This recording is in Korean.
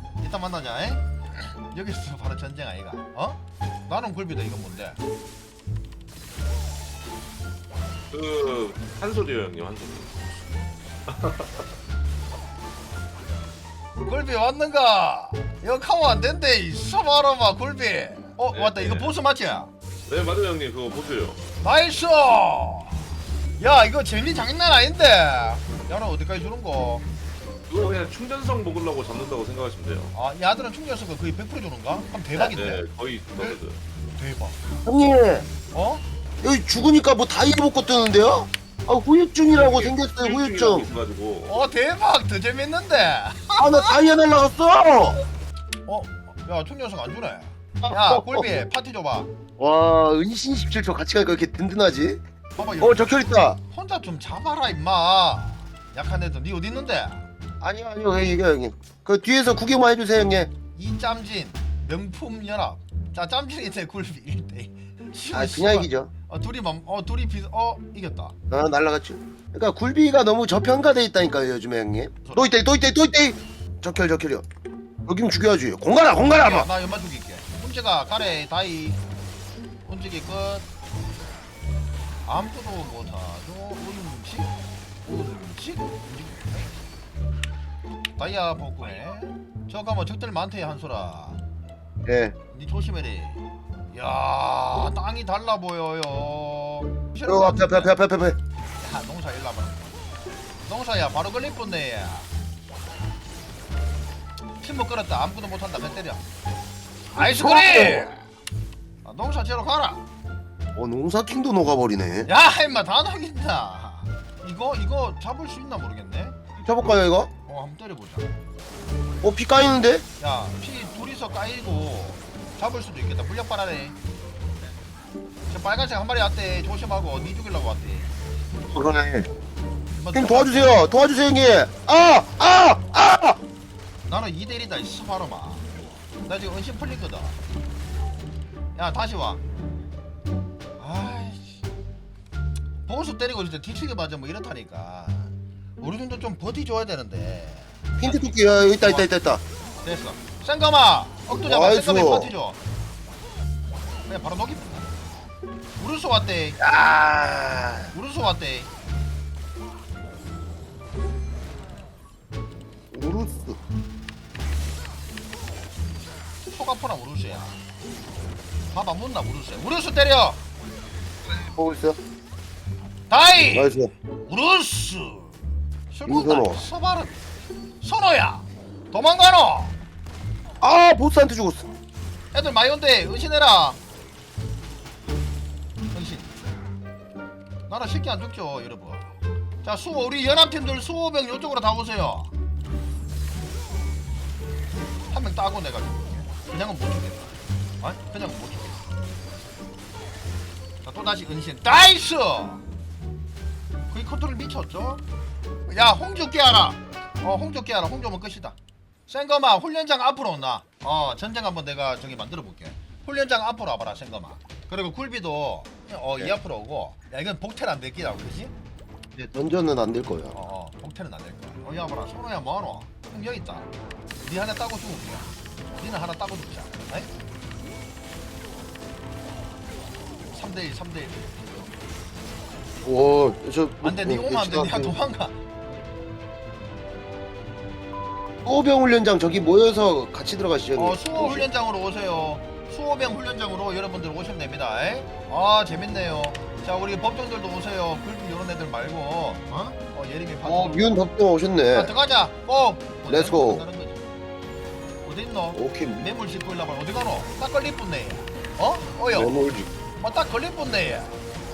이따 만나자. 에? 여기서 바로 전쟁 아이가. 어? 나는 굴비다 이건 뭔데? 그, 한 소리요, 형님, 한 소리. 굴비 왔는가? 이거 카고 안 된대. 이 서바라마 굴비. 어 네, 왔다 이거 네. 보스 맞지? 네, 맞아요, 형님. 그거 보세요. 나이스. 야 이거 재미 장난 아닌데. 야는 어디까지 주는 거? 그거 그냥 충전성 먹으려고 잡는다고 생각하시면 돼요. 아, 야들은 충전수가 거의 100% 주는가? 그럼 대박인데. 네, 거의 떨어져요. 대박. 형님, 어? 여기 죽으니까 뭐 다이아 복고 뜨는데요? 아, 후유증이라고 생겼어요, 후유증. 있어가지고 어 대박 더 재밌는데. 아, 나 다이아 날라갔어. 어? 야 충전석 안 주네. 야 꿀비 파티 줘봐. 와, 은신 17초 같이 가니까 이렇게 든든하지? 봐봐 어, 적혈 있다. 혼자 좀 잡아라 임마. 약한 애들 니 어디 있는데? 아니요, 아니요, 이게 형님. 그 뒤에서 구경만 해주세요, 형님. 이 짬진 명품 연합. 자 짬진이 제 꿀비 1대. 아, 그냥 이기죠. 어 둘이 맘, 어 둘이 비, 어 이겼다. 아, 날라갔죠. 그러니까 굴비가 너무 저평가돼 있다니까요, 요즘에 형님. 또 있다, 또 있다, 또 있다. 적혈, 적혈이요. 여기면 죽여야지. 공가라, 공가라, 야, 뭐. 나 연마 죽일게. 움직아 가래. 다이. 움직이 끝. 아무도 못하죠 음식 음식 다이아 복구해. 저 가면 적들 많대 한소라. 예. 니 조심해래. 야 땅이 달라 보여요. 어, 앞에, 앞에, 앞에, 앞에, 앞에. 야 농사 일로 와봐. 농사야 바로 걸릴 뻔네 야. 침묵 끌었다. 아무것도 못한다. 배 때려 아이스크림 아, 농사 지러 가라 어, 농사킹도 녹아버리네. 야 임마 다 나긴다 이거 이거 잡을 수 있나 모르겠네 쳐볼까요, 이거? 어 한번 때려보자 어, 피 까이는데? 야 피 둘이서 까이고 잡을 수도 있겠다 물약 빨아래 저 빨간색 한 마리 왔대 조심하고 니 죽이려고 왔대 그러네. 임마 형님 들어가. 도와주세요. 도와주세요, 형님. 아! 아! 아! 나는 2대1이다 이씨 바로 마 나 지금 은신 풀리거든 야 다시 와. 아이씨. 보수 때리고 때 뒤치게 맞으면 뭐 이렇다니까. 우리 정도 좀 버티줘야 되는데. 힌트 줄게요. 여기 있다, 있다, 있다, 있다. 됐어. 생감아! 억도 잡아 나이스. 버티줘. 그냥 바로 녹이. 우르스 왔대. 아! 우르스 왔대. 우루스. 소가포나 우르스야. 봐봐 못나 우르스야 우르스 때려! 보고 있어요. 다이! 나이스. 우르스 술꾼다 윤선호. 서바르 선호야! 도망가노! 아, 보스한테 죽었어. 애들 많이 온대. 은신해라. 은신. 나는 쉽게 안 죽죠 여러분. 자 수호 우리 연합팀들 수호병 요쪽으로 다 오세요. 한 명 따고 내가 죽을게 그냥은 못 죽겠다. 아 그냥은 못 죽겠어. 자 또 다시 은신. 나이스! 거의 컨트롤 미쳤죠? 야 홍조 깨하라. 어 홍조 깨하라. 홍조면 끝이다. 생거마 훈련장 앞으로 온나 어 전쟁 한번 내가 저기 만들어 볼게. 훈련장 앞으로 와봐라 생거마. 그리고 굴비도 어이 네. 앞으로 오고. 야 이건 복태는 안 될기라고 그러지? 이제 던전은 안 될 거예요. 어어 복태는 안될 거야. 어이 와봐라. 손호야 뭐하노? 형 여기 있다. 니 하나 따고 죽을게 니는 하나 따고 죽자 에이? 3대1 3대1 오, 저. 안 돼 니 오면 안 돼 니가 도망가 소병 훈련장 저기 모여서 같이 들어가시죠. 어. 수호 훈련장으로 오세요. 수호병 훈련장으로 여러분들 오시면 됩니다. 에? 아 재밌네요. 자 우리 법정들도 오세요. 굴비 이런 애들 말고 어? 어 예림이 파. 어, 덕도 자 오셨네. 들어가자. 고. Go. 어디 있노? 오케이. 매물 일로 와. 어디 가노? 딱 걸릴 뿐네. 어? 어여. 메모지. 어 딱 걸릴 뿐네.